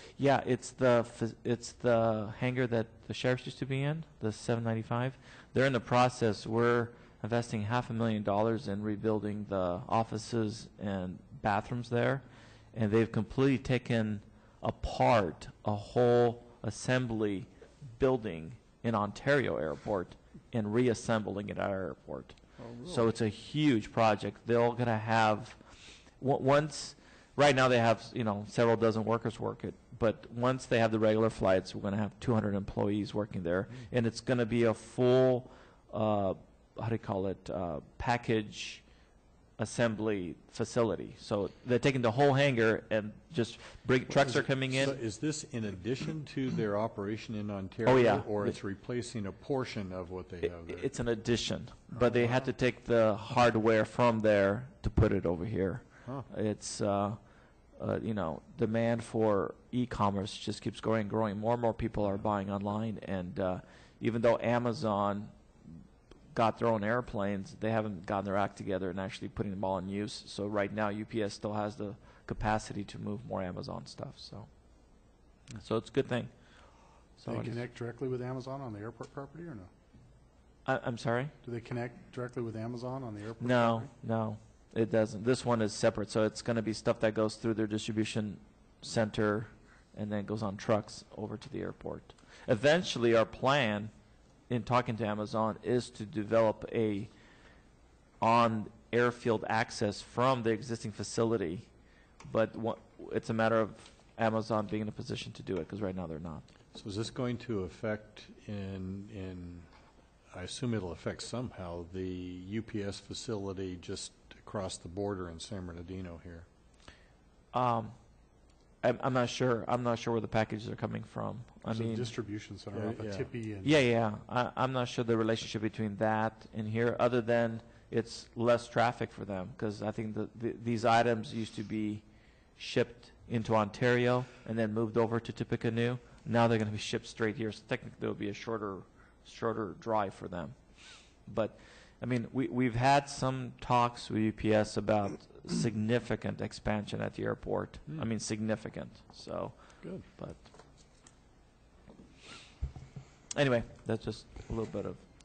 yeah, it's the phys- it's the hangar that the sheriffs used to be in, the 795. They're in the process. We're investing half a million dollars in rebuilding the offices and bathrooms there, and they've completely taken apart a whole assembly building in Ontario Airport and reassembling it at our airport. So it's a huge project. They're going to have, o- once, right now they have, you know, several dozen workers work it, but once they have the regular flights, we're going to have 200 employees working there. And it's going to be a full, uh, how do you call it, uh, package assembly facility. So they're taking the whole hangar and just bring, trucks are coming So in. is this in addition to their operation in Ontario? yeah. Or it's replacing a portion of what they I- have there? It's an addition, but they had to take the hardware from there to put it over here. Huh. It's, uh, uh, you know, demand for e-commerce just keeps growing, and growing. More and more people are buying online, and uh, even though Amazon got their own airplanes, they haven't gotten their act together and actually putting them all in use. So right now, UPS still has the capacity to move more Amazon stuff. So, so it's a good thing. So They it is- connect directly with Amazon on the airport property or no? I, I'm sorry. Do they connect directly with Amazon on the airport? No, property? no, it doesn't. This one is separate, so it's going to be stuff that goes through their distribution center and then goes on trucks over to the airport. Eventually, our plan in talking to Amazon is to develop a on airfield access from the existing facility, but wha- it's a matter of Amazon being in a position to do it because right now they're not. So is this going to affect in, in, I assume it'll affect somehow, the UPS facility just across the border in San Bernardino here? Um, I'm, I'm not sure. I'm not sure where the packages are coming from. I There's a mean, distribution center Yeah, up at yeah. Tippy and. Yeah, yeah. I, I'm not sure the relationship between that and here, other than it's less traffic for them, because I think the, the, these items used to be shipped into Ontario and then moved over to Tippecanoe. Now they're going to be shipped straight here, so technically it'll be a shorter, shorter drive for them. But, I mean, we, we've had some talks with UPS about significant expansion at the airport. I Hmm. mean, significant, so, Good. but. Anyway, that's just a little bit of